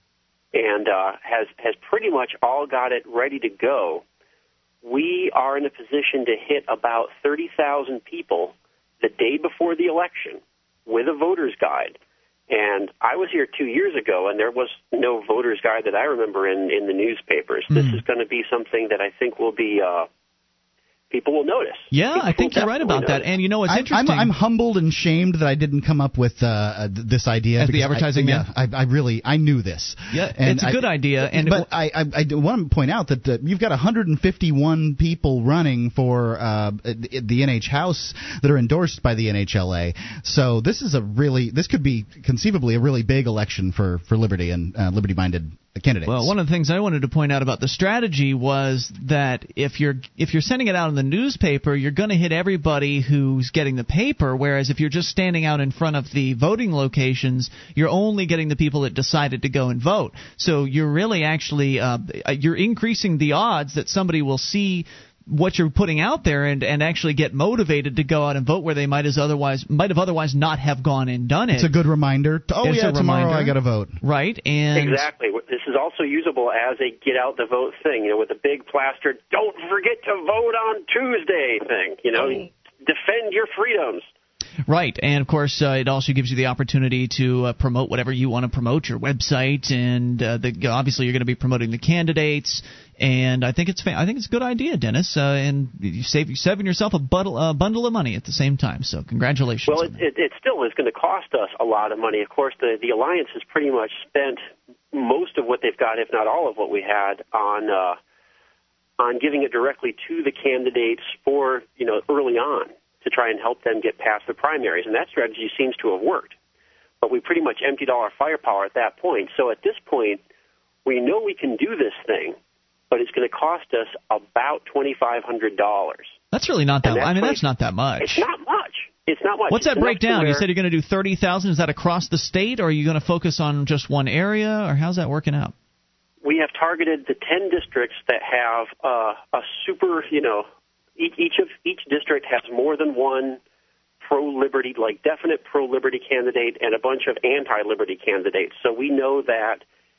and uh, has has pretty much all got it ready to go. We are in a position to hit about 30,000 people the day before the election with a voter's guide. And I was here two years ago, and there was no voter's guide that I remember in in the newspapers. This is going to be something that I think will be uh, people will notice. Yeah, I think you're right definitely about that. And you know, it's I, interesting. I'm, I'm humbled and shamed that I didn't come up with uh, this idea. As the advertising I, man? Yeah, I, I really I knew this. Yeah, And it's a good idea, and but w- I, I, I do want to point out that uh, you've got 151 people running for uh, the the NH House that are endorsed by the NHLA. So this is a really this could be conceivably a really big election for for liberty and uh, liberty-minded candidates. Well, one of the things I wanted to point out about the strategy was that if you're if you're sending it out in the newspaper, you're going to hit everybody who's getting the paper. Whereas if you're just standing out in front of the voting locations, you're only getting the people that decided to go and vote. So you're really actually uh, you're increasing the odds that somebody will see what you're putting out there and, and actually get motivated to go out and vote where they might as otherwise might have otherwise not have gone and done it. it's a good reminder. To, oh It's yeah, a tomorrow reminder. I got to vote. right and Exactly. This is also usable as a get out the vote thing, you know, with a big plastered "Don't forget to vote on Tuesday" thing. You know, defend your freedoms. Right, and of course, uh, it also gives you the opportunity to uh, promote whatever you want to promote, your website, and uh, the, obviously you're going to be promoting the candidates. And I think it's fa- I think it's a good idea, Dennis. Uh, and you save you saving yourself a bundle, uh, bundle of money at the same time. So congratulations. Well, it, it, it still is going to cost us a lot of money. Of course, the the alliance has pretty much spent most of what they've got, if not all of what we had, on uh, on giving it directly to the candidates for you know early on to try and help them get past the primaries. And that strategy seems to have worked. But we pretty much emptied all our firepower at that point. So at this point, we know we can do this thing, but it's going to cost us about $2,500. That's really not that. I mean, that's not that much. It's not much. It's not much. What's that breakdown? You said you're going to do thirty thousand. Is that across the state, or are you going to focus on just one area, or how's that working out? we have targeted the 10 districts that have uh, a super, you know, each, each of each district has more than one pro liberty, like definite pro liberty candidate, and a bunch of anti liberty candidates. So we know that